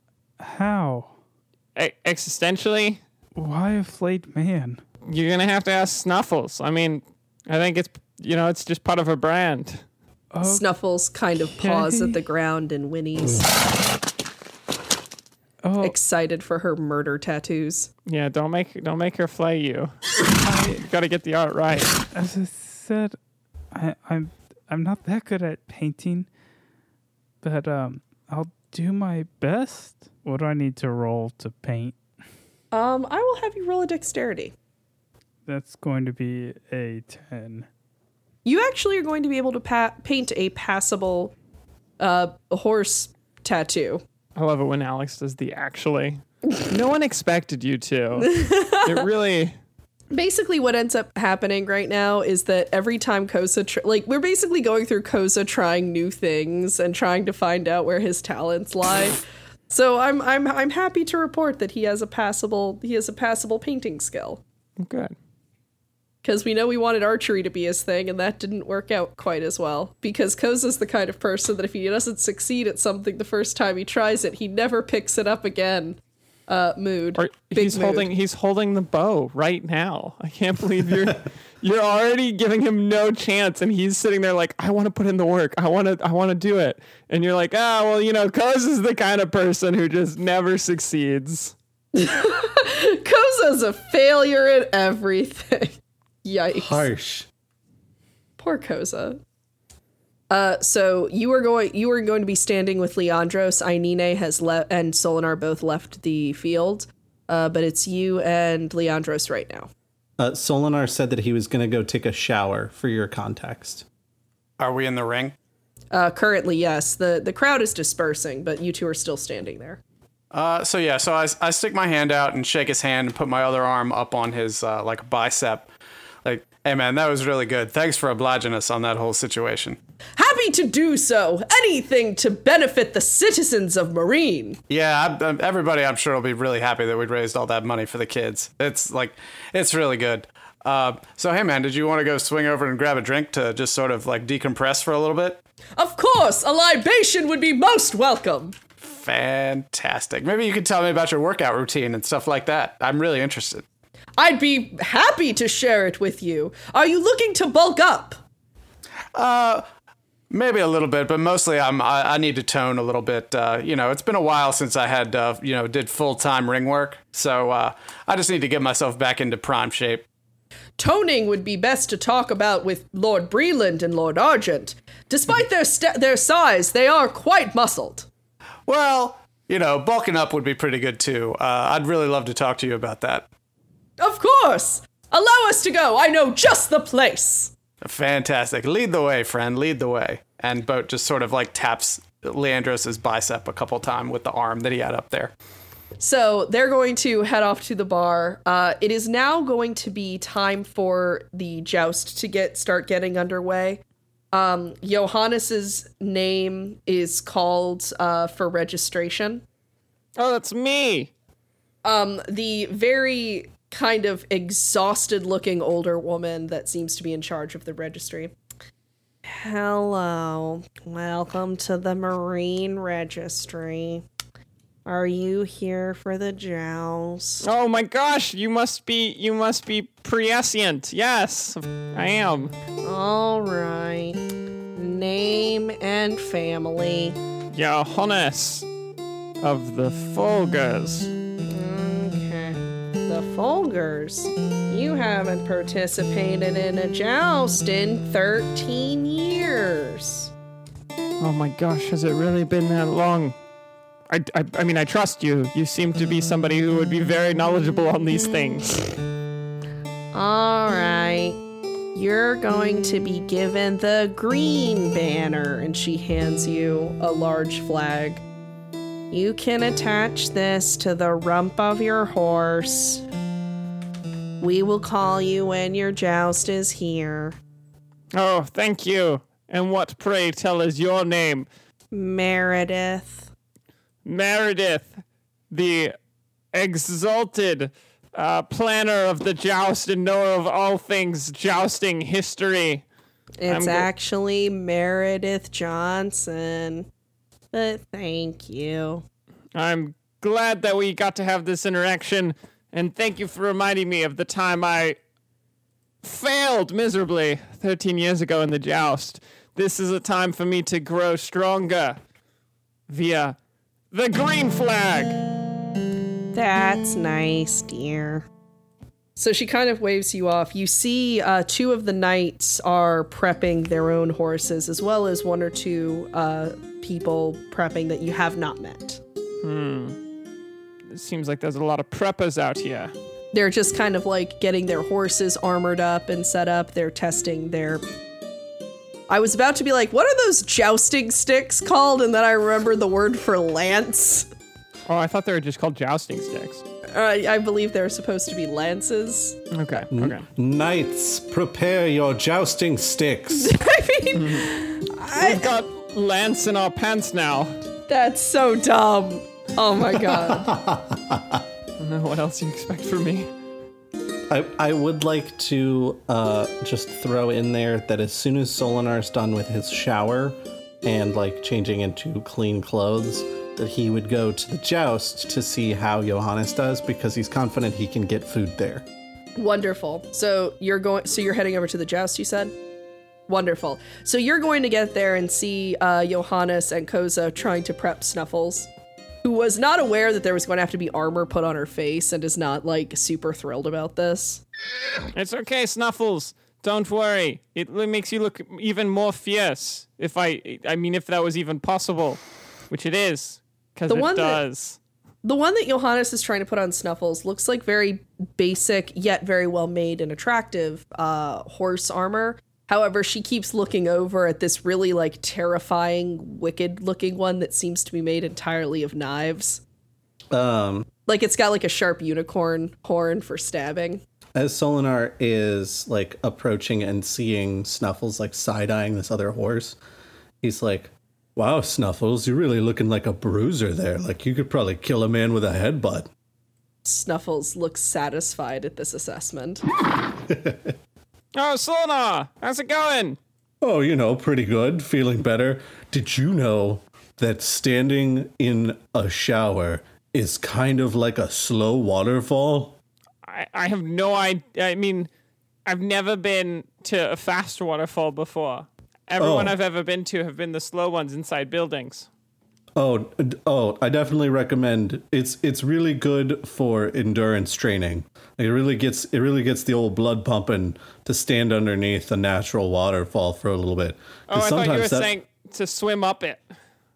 How? e- existentially, Why a flayed man? you're gonna have to ask Snuffles. I mean, I think it's you know it's just part of a brand. Snuffles kind of paws at the ground and whinnies. Oh. Excited for her murder tattoos. Yeah, don't make don't make her flay you. you gotta get the art right. As I said, I, I'm I'm not that good at painting, but um, I'll do my best. What do I need to roll to paint? Um, I will have you roll a dexterity. That's going to be a ten. You actually are going to be able to pa- paint a passable uh, horse tattoo. I love it when Alex does the actually. No one expected you to. It really. basically what ends up happening right now is that every time kosa tr- like we're basically going through kosa trying new things and trying to find out where his talents lie so i'm i'm i'm happy to report that he has a passable he has a passable painting skill Good. because we know we wanted archery to be his thing and that didn't work out quite as well because kosa's the kind of person that if he doesn't succeed at something the first time he tries it he never picks it up again uh mood Or Big he's mood. holding he's holding the bow right now. I can't believe you're you're already giving him no chance and he's sitting there like, I wanna put in the work. I wanna I wanna do it. And you're like, ah, well, you know, Coz is the kind of person who just never succeeds. kosa's a failure at everything yikes Harsh. Poor Koza. Uh, so you are going you are going to be standing with Leandros. Ainine has left and Solinar both left the field. Uh, but it's you and Leandros right now. Uh, Solinar said that he was going to go take a shower for your context. Are we in the ring? Uh, currently, yes, the the crowd is dispersing, but you two are still standing there. Uh, so yeah, so I, I stick my hand out and shake his hand and put my other arm up on his uh, like bicep. Like, hey man, that was really good. Thanks for obliging us on that whole situation. Happy to do so. Anything to benefit the citizens of Marine. Yeah, I, I, everybody I'm sure will be really happy that we raised all that money for the kids. It's like, it's really good. Uh, so hey man, did you want to go swing over and grab a drink to just sort of like decompress for a little bit? Of course, a libation would be most welcome. Fantastic. Maybe you could tell me about your workout routine and stuff like that. I'm really interested. I'd be happy to share it with you. Are you looking to bulk up? Uh, Maybe a little bit, but mostly I'm I, I need to tone a little bit. Uh, you know, it's been a while since I had uh, you know did full time ring work, so uh, I just need to get myself back into prime shape. toning would be best to talk about with Lord Breland and Lord Argent. Despite their sta their size, they are quite muscled. Well, you know, bulking up would be pretty good too. Uh, I'd really love to talk to you about that. Of course. Allow us to go. I know just the place. Fantastic. Lead the way, friend. Lead the way. And Boat just sort of like taps Leandros' bicep a couple times with the arm that he had up there. So they're going to head off to the bar. Uh, it is now going to be time for the joust to get start getting underway. Um, Johannes's name is called uh, for registration. Oh, that's me. the very kind of exhausted looking older woman that seems to be in charge of the registry. Hello. Welcome to the Marine Registry. Are you here for the joust? Oh my gosh, you must be you must be prescient. Yes, I am. All right. Name and family. Johannes of the Folgers. Okay. The Folgers. You haven't participated in a joust in 13 years. Oh my gosh, has it really been that long? I, I, I mean, I trust you. You seem to be somebody who would be very knowledgeable on these things. All right. You're going to be given the green banner. And she hands you a large flag. You can attach this to the rump of your horse. We will call you when your joust is here. Oh, thank you. And what, pray tell, is your name? Meredith. Meredith, the exalted uh, planner of the joust and knower of all things jousting history. It's go- actually Meredith Johnson. But thank you. I'm glad that we got to have this interaction, and thank you for reminding me of the time I failed miserably 13 years ago in the joust. This is a time for me to grow stronger via the green flag. That's nice, dear. So she kind of waves you off. You see, uh, two of the knights are prepping their own horses, as well as one or two uh, people prepping that you have not met. It seems like there's a lot of preppers out here. They're just kind of like getting their horses armored up and set up. They're testing their. I was about to be like, what are those jousting sticks called? And then I remembered the word for lance. Oh, I thought they were just called jousting sticks. Uh, I believe they're supposed to be lances. Okay, okay. Knights, prepare your jousting sticks. I mean, We've got lance in our pants now. That's so dumb. Oh my god. know what else you expect from me. I, I would like to uh, just throw in there that as soon as Solinar's done with his shower and like changing into clean clothes, that he would go to the joust to see how Johannes does because he's confident he can get food there. Wonderful. So you're going so you're heading over to the joust, you said? Wonderful. So you're going to get there and see uh, Johannes and Koza trying to prep Snuffles, who was not aware that there was going to have to be armor put on her face and is not like super thrilled about this. It's okay, Snuffles. Don't worry. It l- makes you look even more fierce. If I, I mean, if that was even possible, which it is, because The it one that- does. The one that Johannes is trying to put on Snuffles looks like very basic, yet very well made and attractive uh, horse armor. However, she keeps looking over at this really like terrifying, wicked looking one that seems to be made entirely of knives. Um, Like it's got like a sharp unicorn horn for stabbing. As Solinar is like approaching and seeing Snuffles like side eyeing this other horse, he's like, Wow, Snuffles, you're really looking like a bruiser there. Like you could probably kill a man with a headbutt. Snuffles looks satisfied at this assessment. Oh, Solana, how's it going? Oh, you know, pretty good, feeling better. Did you know that standing in a shower is kind of like a slow waterfall? I, I have no idea. I mean, I've never been to a fast waterfall before. Everyone Oh. I've ever been to have been the slow ones inside buildings. Oh, d- oh, I definitely recommend. It's it's really good for endurance training. Like, it really gets it really gets the old blood pumping to stand underneath a natural waterfall for a little bit. Oh, 'Cause I thought you were that, saying to swim up it.